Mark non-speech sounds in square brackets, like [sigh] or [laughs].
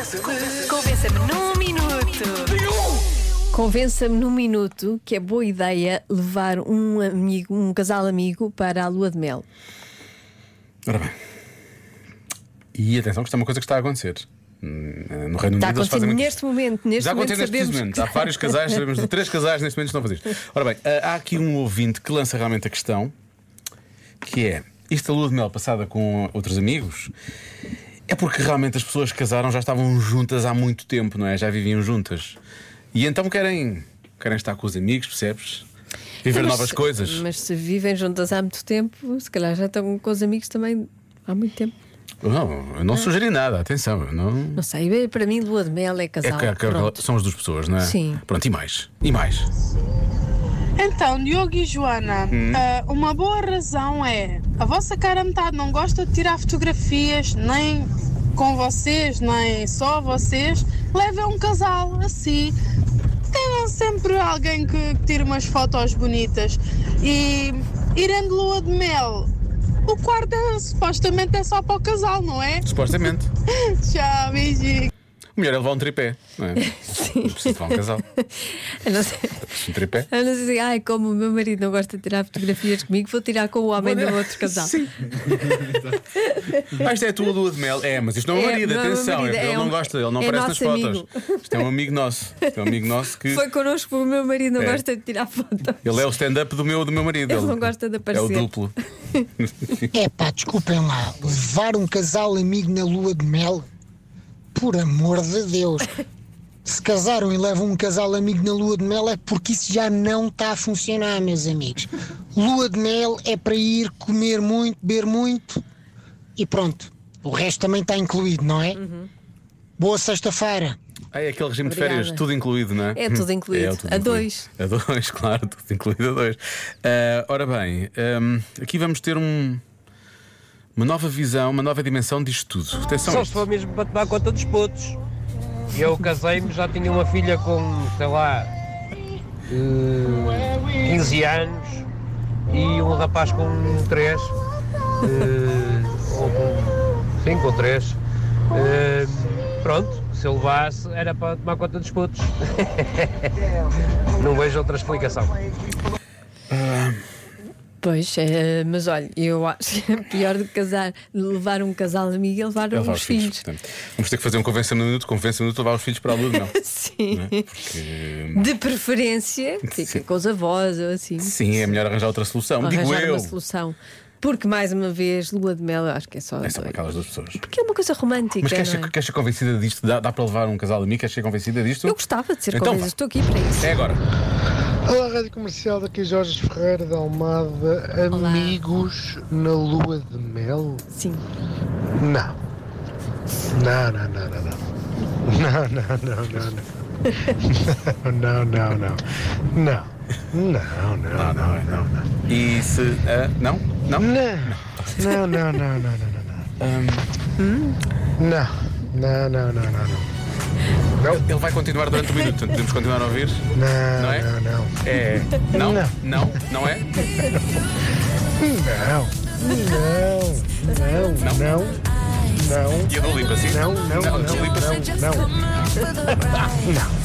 Convença-me num minuto. Convença-me num minuto que é boa ideia levar um amigo, um casal amigo, para a lua de mel. Ora bem. E atenção, que isto é uma coisa que está a acontecer. Hum, No Reino Está a Unido eles fazem acontecer muito isto. neste momento, neste Já momento aconteceu neste preciso sabemos momento. que- Há vários casais, sabemos de três casais neste momento que estão a fazer isto. Ora bem, ah, há aqui um ouvinte que lança realmente a questão, que é esta lua de mel passada com outros amigos. É porque realmente as pessoas que casaram já estavam juntas há muito tempo, não é? Já viviam juntas. E então querem, querem estar com os amigos, percebes? Viver Mas novas se- coisas. Mas se vivem juntas há muito tempo, se calhar já estão com os amigos também há muito tempo. Não, Ah. eu não sugeri nada, atenção. eu Não... Não sei, bem, para mim lua de mel é É casal. que, que- Pronto. são as duas pessoas, não é? Sim. Pronto, e mais? E mais? Então, Diogo e Joana, ah, uma boa razão é a vossa cara a metade não gosta de tirar fotografias, nem com vocês, nem só vocês. Levem um casal assim. Tenham sempre alguém que tire umas fotos bonitas. E irem de lua de mel. O quarto é, supostamente é só para o casal, não é? [laughs] Supostamente. Tchau, beijinho. O melhor é levar um tripé, não [laughs] é? Sim. Preciso levar um casal. A não ser, Um tripé. a não ser ai, como o meu marido não gosta de tirar fotografias comigo, vou tirar com o homem do outro casal. Sim. ah, isto é a tua lua de mel. É, mas isto não é o É, marido, não é o meu atenção. marido, é porque é ele não um- gosta, ele não é aparece nas nosso fotos. amigo. Isto é um amigo nosso. Isto é um amigo nosso que. Foi connosco porque o meu marido não É. gosta de tirar fotos. Ele é o stand-up do meu, do meu marido. Ele não gosta de É o aparecer. duplo. É pá, desculpem lá, levar um casal amigo na lua de mel? Por amor de Deus! Se casaram e levam um casal amigo na lua de mel é porque isso já não está a funcionar, meus amigos. Lua de mel é para ir comer muito, beber muito e pronto. O resto também está incluído, não é? Boa sexta-feira! Ah, é aquele regime de Obrigada. férias, tudo incluído, não é? É tudo incluído. o tudo A incluído. dois. A dois, [laughs] claro, tudo incluído a dois. Ah, ora bem, ahm, aqui vamos ter um- uma nova visão, uma nova dimensão disto tudo. Atenção, a Só se isto. for mesmo para tomar conta dos putos. Eu casei-me, já tinha uma filha com, sei lá, eh, 15 anos e um rapaz com 3, ou com 5 ou 3. pronto, se eu levasse era para tomar conta dos putos. [laughs] Não vejo outra explicação. Pois, eh, mas olha, eu acho que é pior do que casar, levar um casal amigo é levar É levar uns os filhos, filhos. [laughs] portanto. vamos ter que fazer um convença no minuto, convença no minuto, levar os filhos para a lua de mel. Sim. não é? Porque, De preferência, fica Sim. com os avós ou assim. sim, é melhor arranjar outra solução. Ou Digo arranjar eu. uma solução. Porque, mais uma vez, lua de mel, eu acho que é só. É só para dois. aquelas duas pessoas. Porque é uma coisa romântica. Mas queres não é? ser, queres ser convencida disto? Dá, dá para levar um casal amigo? Queres ser convencida disto? Eu gostava de ser Então convencida, vá. estou aqui para isso. É agora. Olá, Rádio Comercial, daqui é Jorge Ferreira da Almada. Olá. Amigos na lua de mel? Sim. Não. Não, não, não, não, não. Não, não, não, não, não. Não, não, não. Não. Não, não, não, não, não. E se. ah, não? Não? Não, não, não, não, não, não, Hum. não. Não, não, não, não, não, não. Ele vai continuar durante o minuto, portanto, podemos continuar a ouvir. Não é? Não, não, não. É. Não? Não? Não Não. é? Não. Não. Não. Não. Não. E a do Lipa, sim? Não, não, não, Dua Lipa, sim. não, não. É.